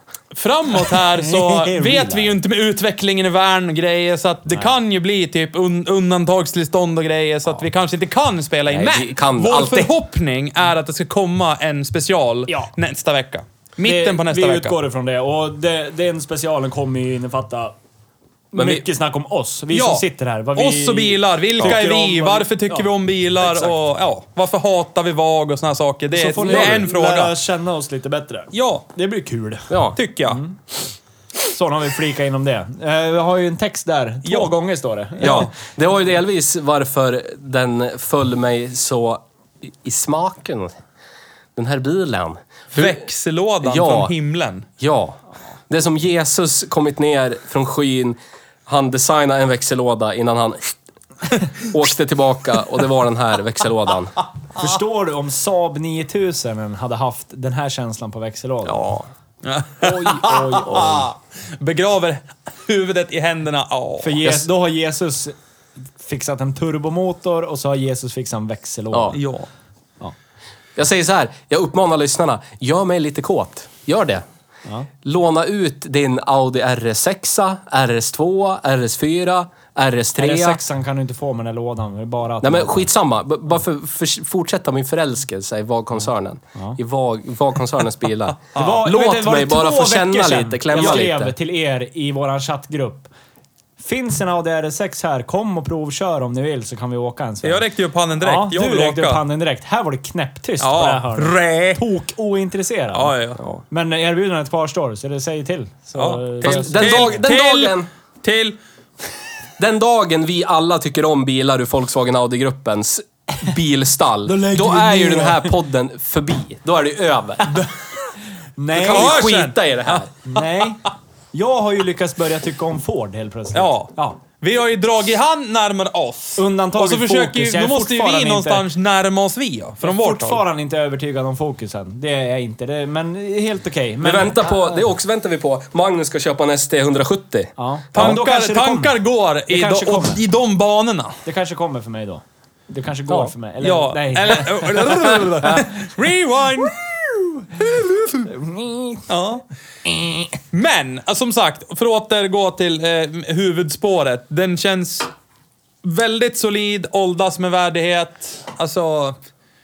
framåt här så Real vet vi life. ju inte med utvecklingen i världen och grejer så att det kan ju bli typ un undantagstillstånd och grejer så att vi kanske inte kan spela in. Nej, Men vi kan vår alltid. förhoppning är att det ska komma en special Ja. nästa vecka. Mitten Det- på nästa vi vecka. utgår ifrån det och det, den specialen kommer ju innefatta Men vi- mycket snack om oss. Vi som sitter här. Vad vi Oss och bilar. Vilka tycker är vi? om, vad varför tycker ja. vi om bilar? Exakt. Och, ja, varför hatar vi VAG och såna saker? Det Så är, får ni det är en lära fråga. känna oss lite bättre. Ja, Det blir kul. Ja. tycker jag. Mm. Så, nu har vi flika inom det. Eh, vi har ju en text där. Två Ja. gånger står det. Ja, det var ju delvis varför den föll mig så i- i smaken. Den här bilen. Hur- Växellådan Ja. från himlen. Ja. Det är som Jesus kommit ner från skyn. Han designade en växellåda innan han åkte tillbaka och det var den här växellådan. Förstår du om Saab 9000 hade haft den här känslan på växellådan? Ja. Oj, oj, oj. Begraver huvudet i händerna. Ja. För Je- då har Jesus fixat en turbomotor och så har Jesus fixat en växellåda. Ja. ja. Jag säger så här, jag uppmanar lyssnarna. Gör mig lite kåt. Gör det. Låna ut din Audi RS6, RS2, RS4, RS3. RS6 kan du inte få med den här lådan. Det är bara att Nej men skitsamma. B- bara för, för, fortsätta min förälskelse i VAG-koncernen. I VAG- VAG-koncernens bilar. Det var, Låt vet du, var det mig bara två få känna veckor sedan lite, klämma Jag skrev lite. till er i våran chattgrupp. Finns en Audi RS6 här, kom och provkör om ni vill så kan vi åka en sväng. Jag räckte ju upp handen direkt. Ja, jag du vill räckte åka. upp handen direkt. Här var det knäpptyst på det här Ja. hörnet. Rä. Tok ointresserad. Ja, ja. ja. Men erbjudandet kvarstår, så det säger till. Så, ja. eh, den dag- den dagen- Till... Den dagen vi alla tycker om bilar ur Volkswagen Audi-gruppens bilstall, Då lägger då vi är ju ner. den här podden förbi. Då är det ju över. nej, Kan Ja, vi sen. skita i det här? nej. Jag har ju lyckats börja tycka om Ford helt plötsligt. Ja. Vi har ju dragit hand närmare oss. Undantaget Och så försöker fokus. ju, Jag då är måste ju fortfarande vi inte- någonstans närma oss vi ja, från Jag är vårt håll. fortfarande inte övertygad om fokusen. Det är jag inte. Det, men helt okej. Vi Men, väntar på, det också väntar vi på, Magnus ska köpa en ST170. Ja. Men då Tankar, kanske det kommer. tankar går i, kanske de- och, kommer. i de banorna. Det kanske kommer för mig då. Det kanske går för mig. Eller ja. nej. Eller, rewind! ja. Men, eh, som sagt, för att återgå till eh, huvudspåret. Den känns väldigt solid, åldras med värdighet. Alltså...